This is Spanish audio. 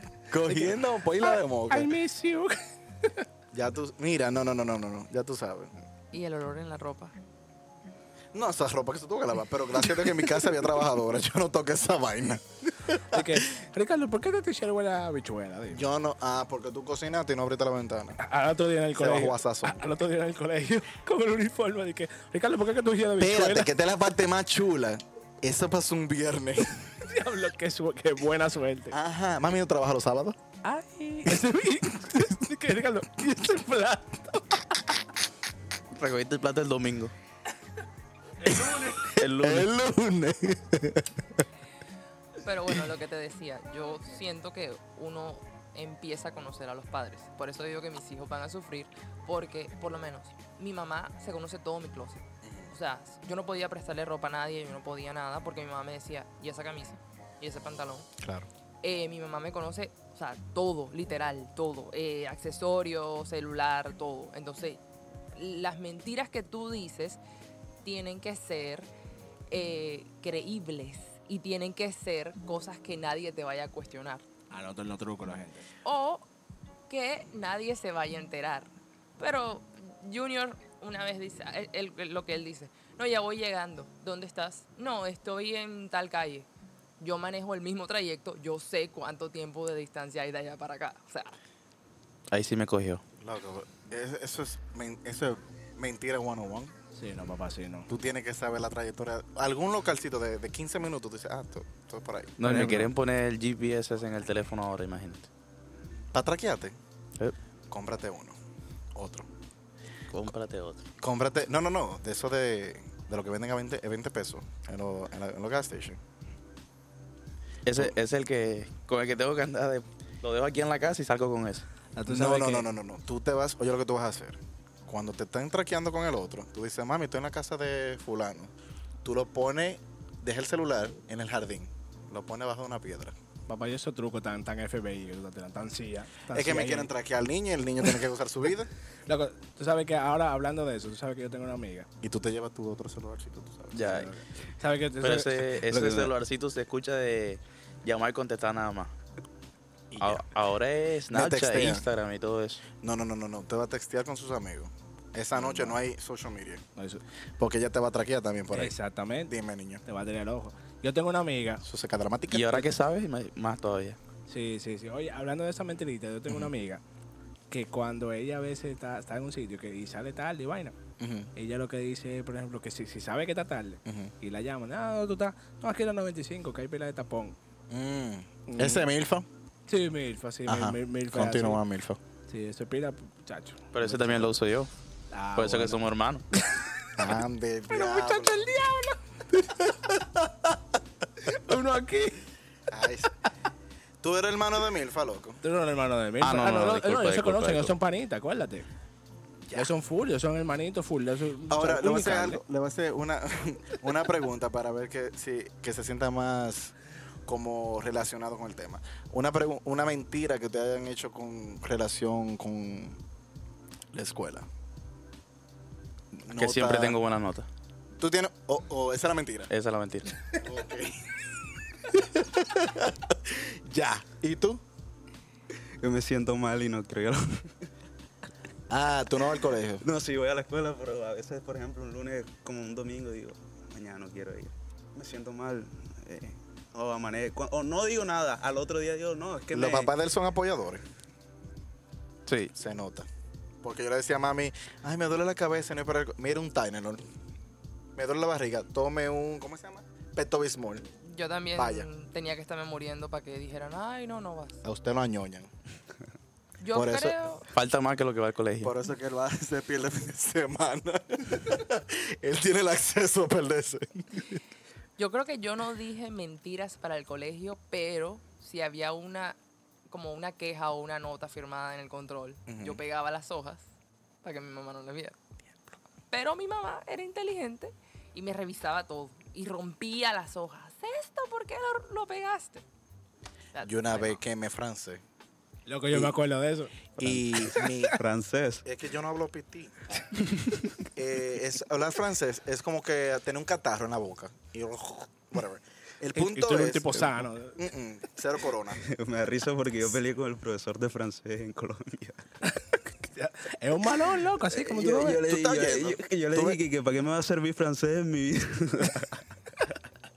Cogiendo un poila de moca. I miss you. Ya tú, mira, no, no, no, no, no, no, ya tú sabes. Y el olor en la ropa. No, esa ropa que se tuvo que lavar, pero gracias a que en mi casa había trabajadora, yo no toqué esa vaina. Y que, Ricardo, ¿por qué no te hicieron la habichuela? Dime. Yo no, ah, porque tú cocinaste y no abriste la ventana. A- Al otro día en el Se bajó colegio. a Sasso. a- Al otro día en el colegio. Con el uniforme. De que, Ricardo, ¿por qué que tú hiciste la Espérate, habichuela? que esta es la parte más chula. Eso pasó un viernes. Diablo, qué, su- qué buena suerte. Ajá, mami no trabaja los sábados. Ay. Ese, y- que, Ricardo, ¿y ese plato? Recogiste el plato el domingo. Eh. El lunes. El lunes. Pero bueno, lo que te decía, yo siento que uno empieza a conocer a los padres. Por eso digo que mis hijos van a sufrir, porque por lo menos mi mamá se conoce todo mi closet. O sea, yo no podía prestarle ropa a nadie, yo no podía nada, porque mi mamá me decía, y esa camisa, y ese pantalón. Claro. Eh, mi mamá me conoce, o sea, todo, literal, todo. Eh, accesorio, celular, todo. Entonces, las mentiras que tú dices tienen que ser eh, creíbles y tienen que ser cosas que nadie te vaya a cuestionar. Anota el Ah, truco la gente. O que nadie se vaya a enterar. Pero Junior una vez dice, eh, él- él- lo que él dice, no, ya voy llegando, ¿dónde estás? No, estoy en tal calle. Yo manejo el mismo trayecto, yo sé cuánto tiempo de distancia hay de allá para acá. O sea, Ahí sí me cogió. Loco, es- eso es, men- eso es mentira 101. Sí, no, papá, sí, no. Tú tienes que saber la trayectoria. Algún localcito de, de 15 minutos, tú dices, ah, esto esto es por ahí. No, y me Ejemplo. quieren poner el GPS en el teléfono ahora, imagínate. Para traquearte, Eh, cómprate uno. Otro. cómprate otro. Cómprate, no, no, no, de eso de, de lo que venden a 20, a 20 pesos en los en la- en los gas station. Ese es el que con el que tengo que andar. de- lo dejo aquí en la casa y salgo con eso. Ah, Tú No, sabes no, que- no, no, no, no. Tú te vas, oye lo que tú vas a hacer. Cuando te están traqueando con el otro, tú dices, mami, estoy en la casa de fulano. Tú lo pones, deja el celular en el jardín. Lo pones bajo una piedra. Papá, y esos trucos tan, tan FBI, que tú te tiran, tan CIA. tan Es que me CIA. quieren traquear al niño, el niño tiene que gozar su vida. Loco, tú sabes que ahora hablando de eso, tú sabes que yo tengo una amiga. Y tú te llevas tu otro celularcito, tú sabes. Ya. ¿Sabes que Pero ese, ese Loco, celularcito se escucha de llamar y contestar nada más. Y A- ya. ahora es Me Snapchat, textean. Instagram y todo eso. No, no, no, no, no. Te va a textear con sus amigos. Esa noche no hay social media. no, eso- Porque ella te va a traquear también por ahí. Exactamente. Dime, niño. Te va a tener el ojo. Yo tengo una amiga. Eso se dramática. Y ahora que sabes, me- más todavía. Sí, sí, sí. Oye, hablando de esa mentirita, yo tengo una amiga que cuando ella a veces está, está en un sitio que, y sale tarde y vaina, Ujú, ella lo que dice, por ejemplo, que si, si sabe que está tarde ujú. y la llaman, ah, no, tú estás, no, aquí en la 95, que hay pila de tapón. Mm. Mm. Ese Milfa. Sí, Milfa, sí, Ajá. Mil- Mil- Milfa. Continúa, Milfa. Sí, sí eso es pila, muchacho. Pero ese también lo uso yo. Ah, Por eso que bueno. somos hermanos. Ande, Pero diablo. muchacho, el diablo. Uno aquí. Ay, sí. Tú eres hermano de Milfa, loco. Tú no eres hermano de mí. Ah, no, no, no, disculpa, ellos se disculpa, conocen, ellos disculpa. son panitas, acuérdate. Ellos son full, ellos son hermanitos full. ellos son- Ahora, son le voy a hacer unicarnes. algo, le voy a hacer una, una pregunta para ver que, si, que se sienta más como relacionado con el tema. Una, pregu- una mentira que te hayan hecho con relación con la escuela. Que Nota- siempre tengo Eh. buenas notas. Tú tienes... O esa es la mentira. Esa es la mentira. ya. ¿Y tú? Yo me siento mal y no creo. Ah, tú no vas al colegio. No, sí, voy a la escuela, pero a veces, por ejemplo, un lunes, como un domingo, digo, mañana no quiero ir. Me siento mal. eh, o amanezco. O no digo nada. Al otro día digo, no, es que Los me- papás de él son apoyadores. Sí. Se nota. Porque yo le decía a mami, ay, me duele la cabeza, no es para el co-". Mira un Tylenol. Me duele la barriga, tome un, ¿cómo se llama? Peto Bismol. Yo también Vaya. tenía que estarme muriendo para que dijeran, ay, no, no vas. A usted lo añoñan. Yo Por eso- creo... Falta más que lo que va al colegio. Por eso que él va se pierde el fin de semana. él tiene el acceso a perderse. Yo creo que yo no dije mentiras para el colegio, pero si había una como una queja o una nota firmada en el control, yo pegaba las hojas para que mi mamá no las viera. Pero mi mamá era inteligente y me revisaba todo y rompía las hojas. ¿Esto por qué lo, lo pegaste? That's Yo una my vez mom. quemé francés. Loco, yo me acuerdo de eso. Y mi, Francés. Es que yo no hablo pití. Eh, es, hablar francés es como que tener un catarro en la boca. Y whatever. El Y- y punto tú eres es. un tipo sano. Mm, mm, cero corona. Me da risa porque yo peleé con el profesor de francés en Colombia. Es un malón, loco, así como tú yo, lo ves. yo le, ¿Tú di- estás yo- oyendo? yo- yo le ¿Tú dije que, para qué me va a servir francés en mi vida.